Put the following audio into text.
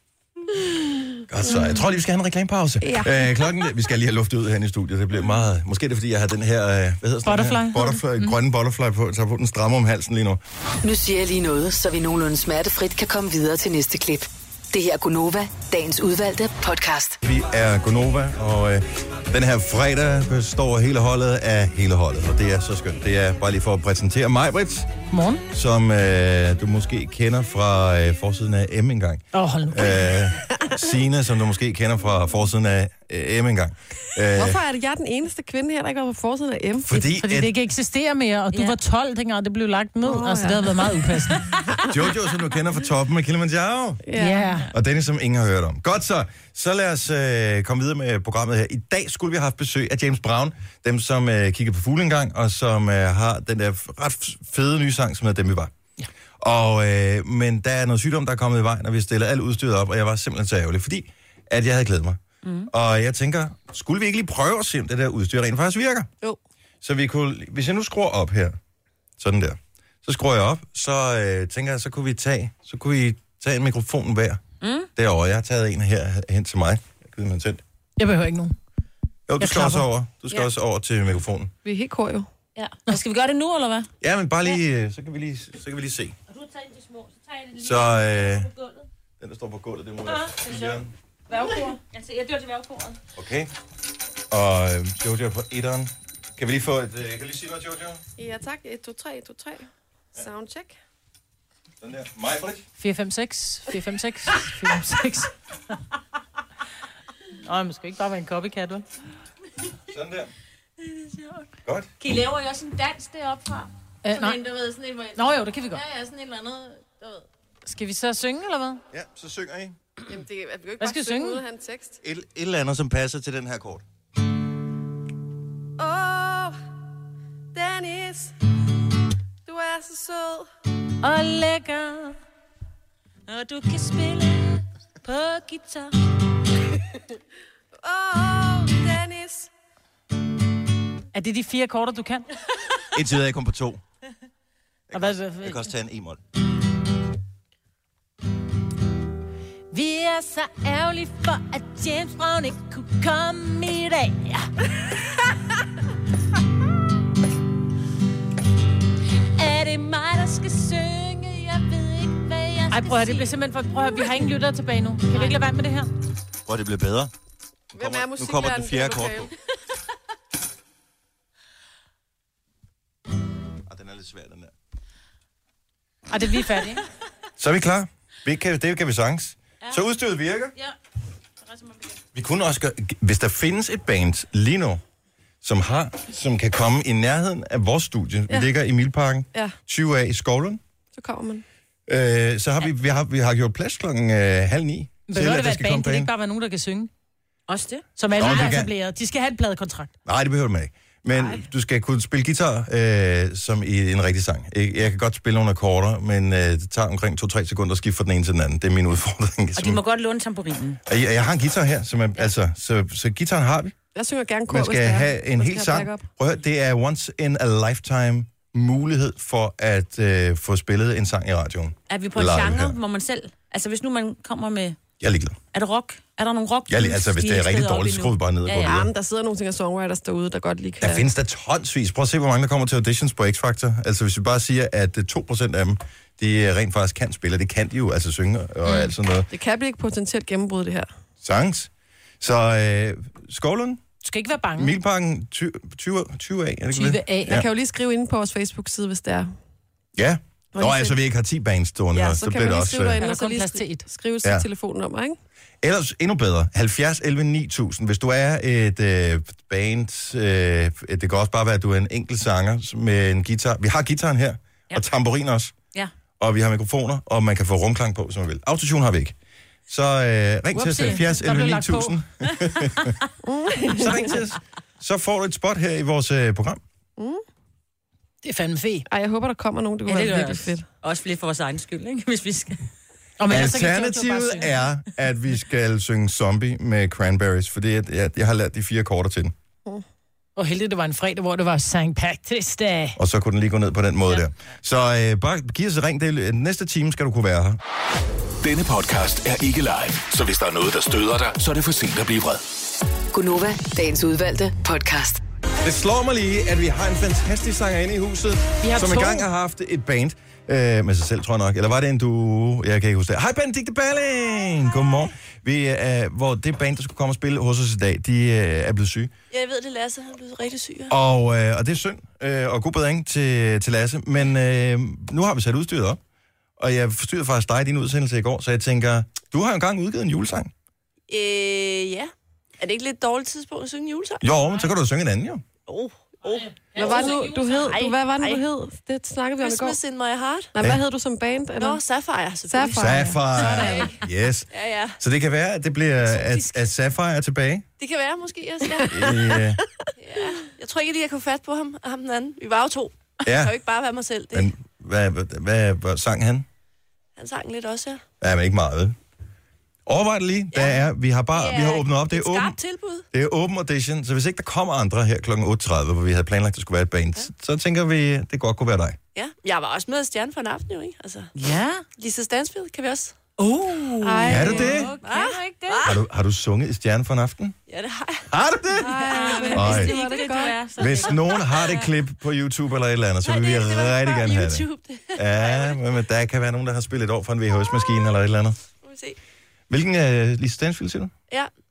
Godt så. Jeg tror lige, vi skal have en reklamepause. Ja. Øh, klokken, vi skal lige have luftet ud her i studiet. Det bliver meget... Måske er det, fordi jeg har den her... øh, Hvad hedder sådan Butterfly. Den her? Butterfly mm. Grønne butterfly på. Så har jeg på den stramme om halsen lige nu. Nu siger jeg lige noget, så vi nogenlunde smertefrit kan komme videre til næste klip. Det her er Gunova, dagens udvalgte podcast. Vi er Gonova, og øh, den her fredag består hele holdet af hele holdet. Og det er så skønt. Det er bare lige for at præsentere mig, Brits, Morgen. som øh, du måske kender fra øh, forsiden af M engang. Åh, oh, hold nu. Øh, Sina, som du måske kender fra forsiden af øh, M engang. Øh, hvorfor er det jeg er den eneste kvinde her, der ikke var på forsiden af M? Fordi, Fordi at det ikke eksisterer mere, og du Ja. var 12, dengang det blev lagt ned. Åh, Oh, altså, ja. det havde været meget upassende. Jojo, som du kender fra toppen af Kilimanjaro, Ja. Yeah. og Dennis, som ingen har hørt om. Godt så, så lad os øh, komme videre med programmet her. I dag skulle vi have haft besøg af James Brown, dem som øh, kigger på fugle engang, og som øh, har den der ret fede nye sang, som hedder Dem vi var. Ja. Og, øh, men der er noget sygdom, der er kommet i vejen, og vi stiller alt udstyret op, og jeg var simpelthen så ærgerlig, fordi at jeg havde glædet mig. Mm. Og jeg tænker, skulle vi ikke lige prøve at se, om det der udstyr rent faktisk virker? Jo. Så vi kunne, hvis jeg nu skruer op her, sådan der, så skruer jeg op, så øh, tænker jeg, så kunne vi tage, så kunne vi tage en mikrofon hver. Mm. Derovre, jeg har taget en her hen til mig. Jeg gider mig en tænd. Jeg behøver ikke nogen. Jo, du Jeg skal også klapper. over. Du skal Ja. også over til mikrofonen. Vi er helt kor jo. Ja. Og skal vi gøre det nu, eller hvad? Ja, men bare lige, øh, så kan vi lige, så kan vi lige se. Du tager en de små, så tager jeg det Så øh, på gulvet. den, der står på gulvet, det må det er være sjovt. Værvkor. Altså, jeg dør til værvkoret. Okay. Og øh, Jojo er på etteren. Kan vi lige få et... Øh, kan du lige sige noget, Jojo? Ja tak. 1, 2, 3, 1, 2, 3. Soundcheck. Sådan der. Mig, Britt? 4, 5, 6. 4, 5, 6. 4, 5, 6. Nå, man skal ikke bare være en copycat, vel? Sådan der. Godt. Kan I laver jo også en dans deroppe fra? Øh, nej. du ved, sådan en, hvor jeg... Nå jo, det kan vi godt. ja, sådan et eller andet, du ved. Skal vi så synge, eller hvad? Ja, så synger I. Jamen, det, at vi kan jo ikke Hvad bare skal vi synge synge? uden at have en tekst. Et, et eller andet, som passer til den her kort. Åh, oh, Dennis, du er så sød. og lækker. Og du kan spille på guitar. Åh, oh, Dennis. Er det de fire korter, du kan? Indtil videre, jeg kom på to. Og hvad, så? Jeg kan også tage en e-mol. Vi er så ærgerlige for, at James Brown ikke kunne komme i dag. er det mig, der skal synge? Jeg ved ikke, hvad jeg skal Ej, prøv at høre, det sige. bliver simpelthen for... Prøv at høre, vi har ingen lyttere tilbage nu. Kan vi ikke lade være med det her? Hvor det bliver bedre. Nu Hvem er kommer, nu musiklæreren? kommer den fjerde i kort på. lokalet? Ah, den er lidt svær, den der. Ej, det er vi færdige, ikke? Så er vi klar. Vi kan, det kan vi sangs. Så udstyret virker. Ja. Vi kunne også gøre, hvis der findes et band lige nu, som, har, som kan komme i nærheden af vores studie. Ja. Ja. Vi ligger i Milparken, Ja. 20 af i Skovlund. Så kommer man. Øh, så har vi, vi, har, vi har gjort plads klokken øh, halv ni. Men til, behøver at det der være et skal band? komme Kan det ikke band. bare være nogen, der kan synge? Også det. Som alle Nå, men har det kan- etableret. De skal have en pladekontrakt. Nej, det behøver man ikke. Men Nej. du skal kunne spille guitar øh, som i en rigtig sang. Jeg, jeg kan godt spille nogle akkorder, men øh, det tager omkring 2-3 sekunder at skifte fra den ene til den anden. Det er min udfordring. Og som- de må godt låne tamburinen. Og Jeg, jeg har en guitar her, som er, altså, så, så guitaren har vi. Jeg synger gerne kor, Man hvis skal det er. have en Man hel skal sang. backup. Prøv at høre, det er once in a lifetime mulighed for at øh, få spillet en sang i radioen. Er vi på en Live genre, her. hvor man selv... Altså, hvis nu man kommer med... Jeg er ligeglad. Er det rock? Er der nogle rock? Jeg er, lige- altså, hvis det er rigtig dårligt, så skruer vi bare ned og Ja, går ja. Ja, videre. men der sidder nogle ting af songwriters derude, der godt lige kan... Øh. Der findes der tonsvis. Prøv at se, hvor mange der kommer til auditions på X-Factor. Altså, hvis vi bare siger, at øh, 2% af dem, de øh, rent faktisk kan spille, og det kan de jo, altså synge og mm. alt sådan noget. Det kan blive et potentielt gennembrud, det her. Sangs. Så øh, Skovlund, Du skal ikke være bange. Milparken, 20, 20, 20 af, er det ikke 20 det? af. Man Ja. kan jo lige skrive inde på vores Facebook-side, hvis det er. Ja. de Nå, altså, selv- vi ikke har 10 bands stående her, Ja, så så kan bliver man det lige også... skrive øh, derinde, og Er der så kun lige plads til skrive, et? skrive sit Ja. telefonnummer, ikke? Ellers endnu bedre, 70 11 9000. Hvis du er et øh, band, øh, det kan også bare være, at du er en enkelt sanger med en guitar. Vi har gitaren her, ja. og tamburin også, Ja. og vi har mikrofoner, og man kan få rumklang på, som man vil. Autotune har vi ikke. Så øh, ring til os Whoopsie, 70 der blev 11 lagt 9000. Mm. Så ring til os. Så får du et spot her i vores øh, program. Det er fandme fe. Mm. Ej, jeg håber, der kommer nogen. Det Ja, kunne det ja, er være virkelig virkelig fedt. fedt. Også lidt for vores egen skyld, ikke? Hvis vi skal. Og men ellers så kan Jojo bare Alternativet synge. er, at vi skal synge Zombie med Cranberries, fordi at, jeg, jeg har lært de fire korter til den. Og heldigt, det var en fredag, hvor det var St. Patrick's Day. og så kunne den lige gå ned på den måde ja. der. Så øh, bare giv os et ring. Det er, øh, næste time skal du kunne være her. Denne podcast er ikke live, så hvis der er noget, der støder dig, så er det for sent at blive vred. Mm. Gunova, dagens udvalgte podcast. Det slår mig lige, at vi har en fantastisk sanger inde i huset, har som to. engang har haft et band øh, med sig selv, tror jeg nok. Eller var det en duo? Jeg kan ikke huske det. Hej, Benedikte Balling! Godmorgen. Vi, øh, hvor det band, der skulle komme og spille hos os i dag, de øh, er blevet syge. Jeg ved det, Lasse. Han er blevet rigtig syg. Og, øh, og det er synd, øh, og god bedring til, til Lasse. Men øh, nu har vi sat udstyret op, og jeg forstyrrede faktisk dig i din udsendelse i går, så jeg tænker, du har jo engang udgivet en julesang. Øh, ja. Er det ikke lidt dårligt tidspunkt at synge julesang? Jo, men så kan du jo synge en anden, jo. Oh, oh. Hvad var det nu, du hed? Du, hvad var det, nu, du Ej. hed? Det snakkede vi om i går. Christmas in my heart. Nej, hvad hed du som band? Eller? Nå, Sapphire, selvfølgelig. Sapphire. Sapphire. Yes. Ja, ja. Så det kan være, at det bliver, at, at Sapphire er tilbage. Det kan være, måske. Jeg, ja. Øh, jeg tror ikke lige, jeg kunne fat på ham og ham den anden. Vi var jo to. Jeg ja, kan jo ikke bare være mig selv. Det, men hvad, hvad, hvad, hvad sang han? Han sang lidt også, ja. Ja, men ikke meget, vel? Overvej det lige. Der er, vi har bare, Ah, vi har åbnet op. Det er et skarpt åbent. tilbud. Det er åben audition, så hvis ikke der kommer andre her kl. 8.30, hvor vi havde planlagt, at det skulle være et band, ja. så tænker vi, det godt kunne være dig. Ja. Jeg var også med stjerne for en aften, jo, ikke? Altså, Ja. Lisa Stansfield kan vi også. Ej, Er du det? Okay, ah, ikke det? Har du, har du sunget i Stjerne for en aften? Ja, det har jeg. Har du det? Ej, Det er ikke det, du er. Altså, Så hvis nogen har det klip på YouTube eller et eller andet, så vil vi det var rigtig før gerne have det. YouTube. det. Ja, men men der kan være nogen, der har spillet et år for en VHS-maskine eller et eller andet. Må vi se. Hvilken uh, Lise Stansfield siger du? Ja.